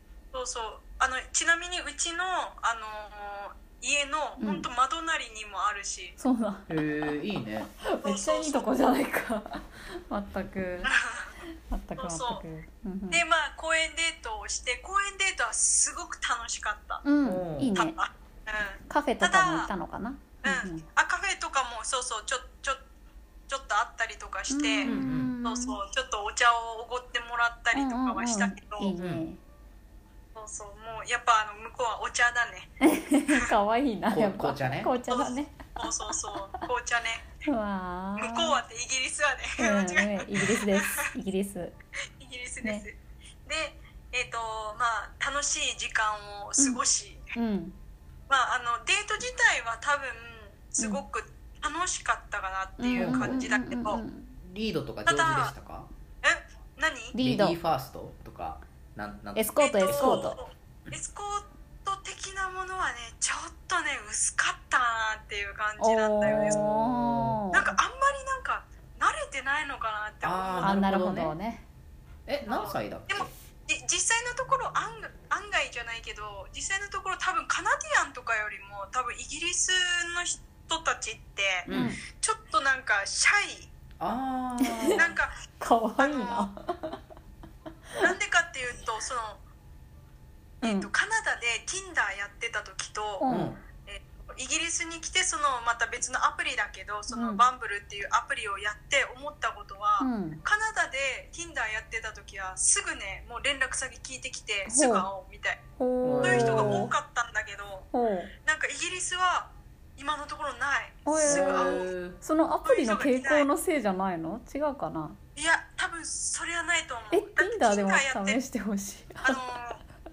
そうそうあのちなみにうちのあのー家のうん本当窓なりにもあるし、 そうだへえいいねめっちゃいいとこじゃないかまったくあったくなったそうく。うんうんでまあ公園デートをして公園デートはすごく楽しかった、うん、いいたね。カフェとかも行ったのかな。うんうん、あカフェとかもそうそうちょちょちょっとあったりとかして、んそうそうちょっとお茶をおごってもらったりとかはしたけど、うんうんうんいいそうそうもうやっぱあの向こうはお茶だねね。 可愛いな。こやっぱ紅茶ね紅茶だ ね。そうそうそう紅茶ねうわ向ー。こうはってイギリスはね、うん間違えねイギリス です。イギリス。イギリスです、でえっ、とまあ楽しい時間を過ごし、うん。まああのデート自体は多分すごく楽しかったかなっていう感じだけど、うんうんうんうんリードとか上手でしたかえ何リレーディドー。ファーストとかなんなんエスコートえっエとスコート。エスコート的なものはねちょっとね薄かったなっていう感おじなんだよねおー。なんかあんまりなんか慣れてないのかなって思うあなるほなるほどどね。え何歳だっけでもじ実際のところ案が案外じゃないけど実際のところ多分カナディアンとかよりも多分イギリスの人たちってうんうんちょっとなんかシャああイなんか可愛いな。なんでかっていうとその、うえっんとカナダで Tinder やってた時と、うんイギリスに来てそのまた別のアプリだけどそうのんバンブルっていうアプリをやって思ったことは、うん。カナダで Tinder やってた時はすぐねもう連絡先聞いてきてすぐ会おうみたいほおう。そういう人が多かったんだけどほう。なんかイギリスは今のところないおいすぐあ会おううそのアプリの傾向のせいじゃないの？違うかな。いや多分それはないと思うえ、だ Tinder ってでも Tinder やって試してほしい。あのー